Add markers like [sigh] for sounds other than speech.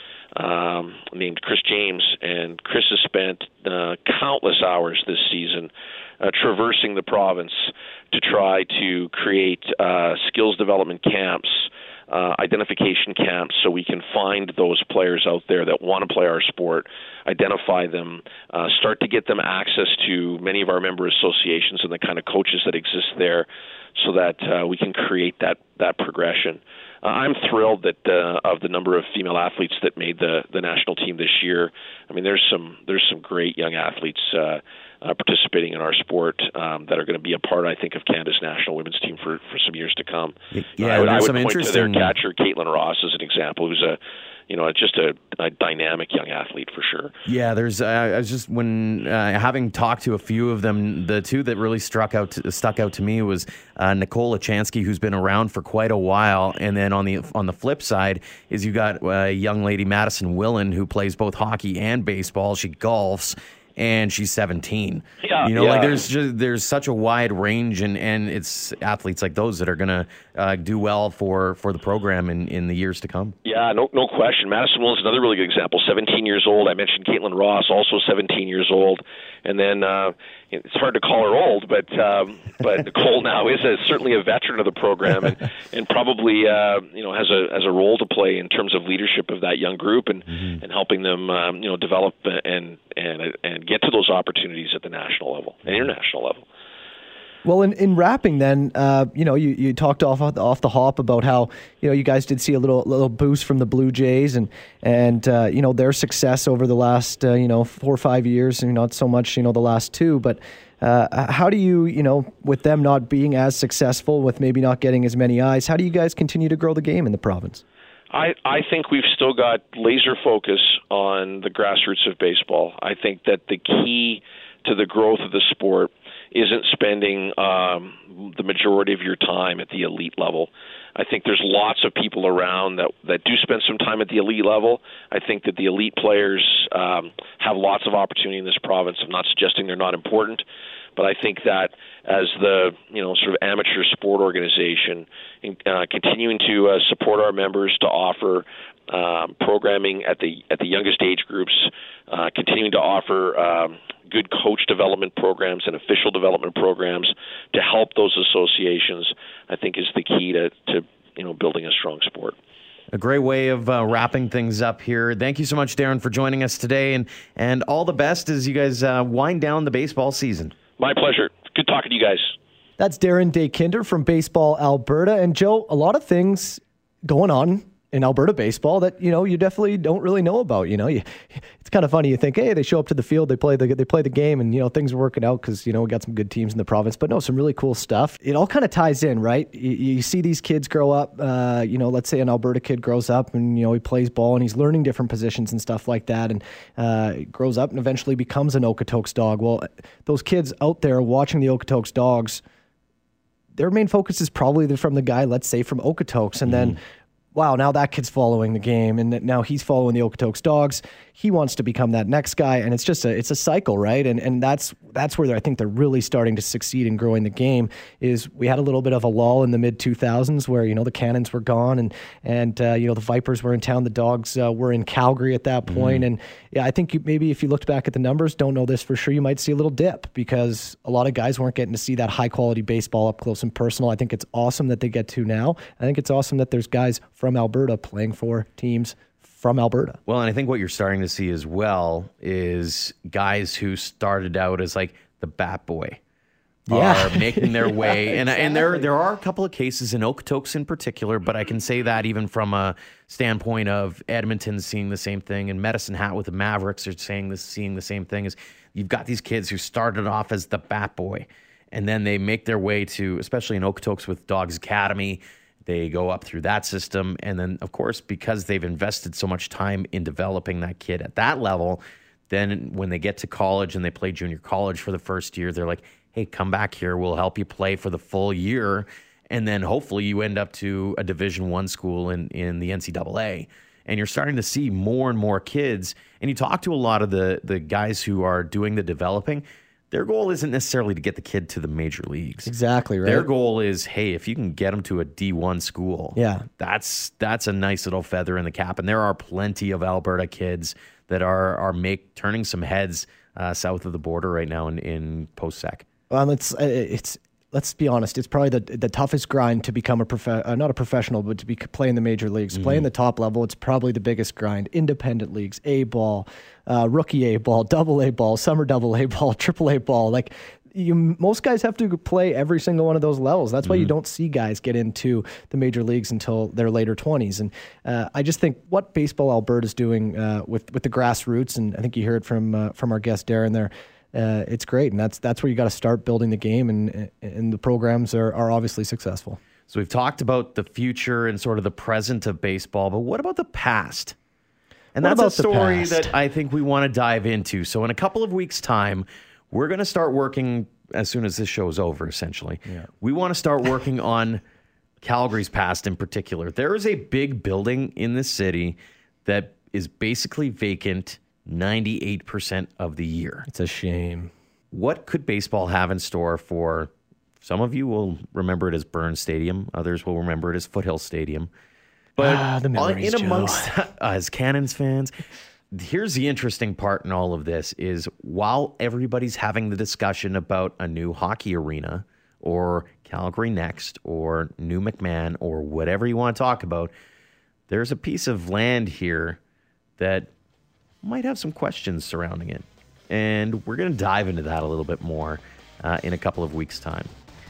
um, named Chris James, and Chris has spent uh, countless hours this season uh, traversing the province to try to create uh, skills development camps. Uh, identification camps so we can find those players out there that want to play our sport, identify them, uh, start to get them access to many of our member associations and the kind of coaches that exist there, so that uh, we can create that that progression. Uh, I'm thrilled that uh, of the number of female athletes that made the the national team this year. I mean, there's some there's some great young athletes uh, uh, participating in our sport um, that are going to be a part, I think, of Canada's national women's team for for some years to come. Yeah, I would, I would some point interesting... to their catcher, Caitlin Ross, as an example, who's a you know, just a, a, dynamic young athlete for sure. Yeah, there's. Uh, I was just when uh, having talked to a few of them, the two that really struck out stuck out to me was uh, Nicole Luchanski, who's been around for quite a while, and then on the on the flip side is you got a uh, young lady Madison Willen who plays both hockey and baseball. She golfs and she's 17. Yeah, you know, yeah. like there's just, there's such a wide range, and, and it's athletes like those that are gonna uh, do well for, for the program in, in the years to come. Yeah, no no question. Madison Willen is another really good example. 17 years old. I mentioned Caitlin Ross, also 17 years old, and then uh, it's hard to call her old, but um, but Nicole now is a, certainly a veteran of the program, and and probably uh, you know has a has a role to play in terms of leadership of that young group and Mm-hmm. and helping them um, you know develop and and and get to those opportunities at the national level and international level. Well, in, in wrapping, then, uh, you know, you, you talked off off the hop about how you know you guys did see a little little boost from the Blue Jays and and uh, you know their success over the last uh, you know four or five years, and not so much you know the last two, but. Uh, how do you, you know, with them not being as successful, with maybe not getting as many eyes, how do you guys continue to grow the game in the province? I, I think we've still got laser focus on the grassroots of baseball. I think that the key to the growth of the sport isn't spending um, the majority of your time at the elite level. I think there's lots of people around that that do spend some time at the elite level. I think that the elite players um, have lots of opportunity in this province. I'm not suggesting they're not important, but I think that as the you know sort of amateur sport organization, uh, continuing to uh, support our members to offer um, programming at the at the youngest age groups, uh, continuing to offer um, good coach development programs and official development programs to help those associations, I think is the key to, to you know building a strong sport. A great way of uh, wrapping things up here. Thank you so much, Darren, for joining us today, and and all the best as you guys uh, wind down the baseball season. My pleasure. Good talking to you guys. That's Darren Dekinder from Baseball Alberta. And Joe, a lot of things going on in Alberta baseball that you know you definitely don't really know about. You know, you, it's kind of funny. You think, hey, they show up to the field, they play the they play the game, and you know things are working out because you know we got some good teams in the province. But no, some really cool stuff. It all kind of ties in, right? You, you see these kids grow up. Uh, you know, let's say an Alberta kid grows up and you know he plays ball and he's learning different positions and stuff like that, and uh, grows up and eventually becomes an Okotoks Dawg. Well, those kids out there watching the Okotoks Dawgs their main focus is probably from the guy, let's say from Okotoks, and then wow, now that kid's following the game, and now he's following the Okotoks Dawgs. He wants to become that next guy, and it's just a it's a cycle, right? And and that's that's where I think they're really starting to succeed in growing the game. Is we had a little bit of a lull in the mid 2000s where you know the Cannons were gone, and and uh, you know the Vipers were in town, the Dawgs uh, were in Calgary at that point, mm. and yeah, I think you, maybe if you looked back at the numbers, don't know this for sure, you might see a little dip because a lot of guys weren't getting to see that high quality baseball up close and personal. I think it's awesome that they get to now. I think it's awesome that there's guys from Alberta playing for teams from Alberta. Well, and I think what you're starting to see as well is guys who started out as like the bat boy yeah. are [laughs] making their way. yeah, and exactly. and there there are a couple of cases in Okotoks in particular, but I can say that even from a standpoint of Edmonton seeing the same thing and Medicine Hat with the Mavericks are saying this seeing the same thing is you've got these kids who started off as the bat boy and then they make their way to especially in Okotoks with Dawgs Academy they go up through that system. And then, of course, because they've invested so much time in developing that kid at that level, then when they get to college and they play junior college for the first year, they're like, hey, come back here. We'll help you play for the full year. And then hopefully you end up to a Division One school in, in the NCAA. And you're starting to see more and more kids. And you talk to a lot of the, the guys who are doing the developing their goal isn't necessarily to get the kid to the major leagues. Exactly right. Their goal is, hey, if you can get them to a D one school, yeah, that's that's a nice little feather in the cap. And there are plenty of Alberta kids that are are make turning some heads uh, south of the border right now in in post sec. Well, it's uh, it's let's be honest, it's probably the the toughest grind to become a prof- uh, not a professional, but to be playing the major leagues, mm-hmm. playing the top level. It's probably the biggest grind. Independent leagues, A ball, uh, rookie A ball, [laughs] double A ball, summer double A ball, [laughs] triple A ball, like. You, most guys have to play every single one of those levels. That's why mm-hmm. you don't see guys get into the major leagues until their later 20s. And uh, I just think what Baseball Alberta is doing uh, with with the grassroots, and I think you hear it from uh, from our guest Darren there uh, it's great, and that's that's where you got to start building the game, and and the programs are are obviously successful. So we've talked about the future and sort of the present of baseball, but what about the past? And what that's a story that I think we want to dive into. So in a couple of weeks' time, we're going to start working as soon as this show is over. Essentially, yeah. we want to start working [laughs] on Calgary's past in particular. There is a big building in this city that is basically vacant 98% of the year. It's a shame. What could baseball have in store for some of you will remember it as Burns Stadium, others will remember it as Foothill Stadium. But ah, the memories, in amongst [laughs] [laughs] as Cannons fans, here's the interesting part in all of this is while everybody's having the discussion about a new hockey arena or Calgary Next or New McMahon or whatever you want to talk about, there's a piece of land here that might have some questions surrounding it. And we're going to dive into that a little bit more uh, in a couple of weeks' time.